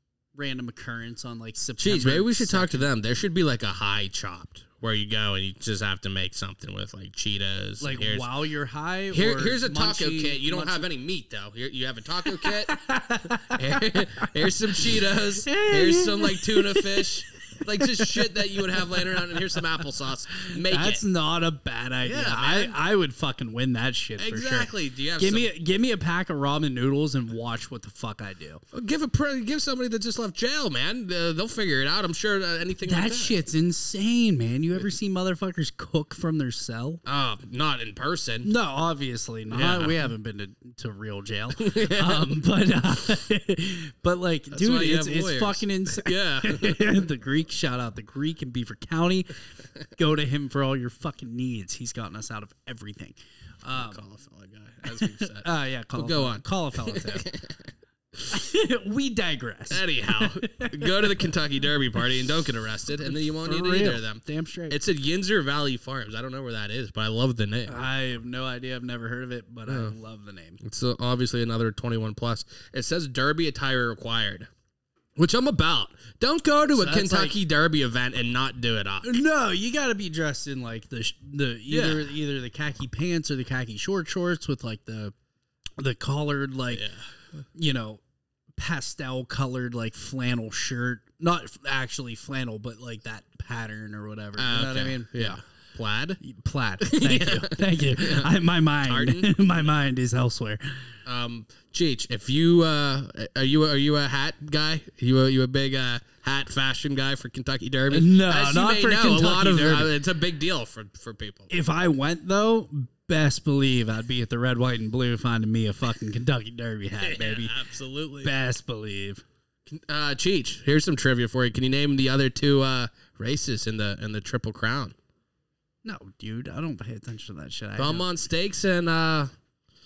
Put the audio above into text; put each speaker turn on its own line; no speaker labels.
random occurrence on like September.
Jeez, maybe we should talk to them. There should be like a high chopped where you go and you just have to make something with like Cheetos.
like
and here's,
while you're high.
Here,
or
here's a taco
munchy-
kit. You don't have any meat though. Here, you have a taco kit. Here- here's some Cheetos. Here's some like tuna fish, like just shit that you would have laying around. And here's some applesauce. Make
That's
it
not a bad idea.
Yeah,
I,
man.
I would fucking win that shit for sure.
exactly. Do you have
Give
some-
me a, give me a pack of ramen noodles and watch what the fuck I do.
Well, give a pr- give somebody that just left jail, man. Uh, they'll figure it out. I'm sure uh, anything. like
That
that.
shit's insane, man. You ever see motherfuckers cook from their cell?
Uh, not in person.
No, obviously not.
Yeah.
We haven't been to, to real jail, um, but uh, but like, dude,
why you
it's,
have
it's
lawyers.
fucking insane.
Yeah.
the Greek, shout out the Greek in Beaver County. Go to him for all your fucking needs. He's gotten us out of everything. Um,
Call a fella guy, as we've said.
uh, yeah, call
Well,
a
go
fella-
on.
Call a fella. too. we digress.
Anyhow, go to the Kentucky Derby party and don't get arrested, and then you won't
For
need to either
real.
of them.
Damn straight.
It's at Yinzer Valley Farms. I don't know where that is, but I love the name.
I have no idea. I've never heard of it, but I love the name.
It's uh, obviously another 21 plus. It says derby attire required, which I'm about. Don't go to a
that's
Kentucky Derby event and not do it up.
No, you got to be dressed in like the sh- the either either the khaki pants or the khaki short shorts with like the the collared like you know pastel colored like flannel shirt. Not f- actually flannel, but like that pattern or whatever.
Uh,
you know what I
okay.
mean?
Yeah. Plaid?
Plaid. Thank you. Thank you. I, my mind,
Tartan?
my mind is elsewhere.
Um, Cheech, if you uh, are you are you a hat guy? You a, you a big uh, hat fashion guy for Kentucky Derby?
No,
As you
not
may
for
know, a lot
Kentucky
of
Derby.
uh, it's a big deal for for people.
If I went though, best believe I'd be at the red, white, and blue finding me a fucking Kentucky Derby hat, baby.
Absolutely.
Best believe.
Uh, Cheech, here's some trivia for you. Can you name the other two uh, races in the in the Triple Crown?
No, dude, I don't pay attention to that shit. I know.
Belmont Stakes and uh,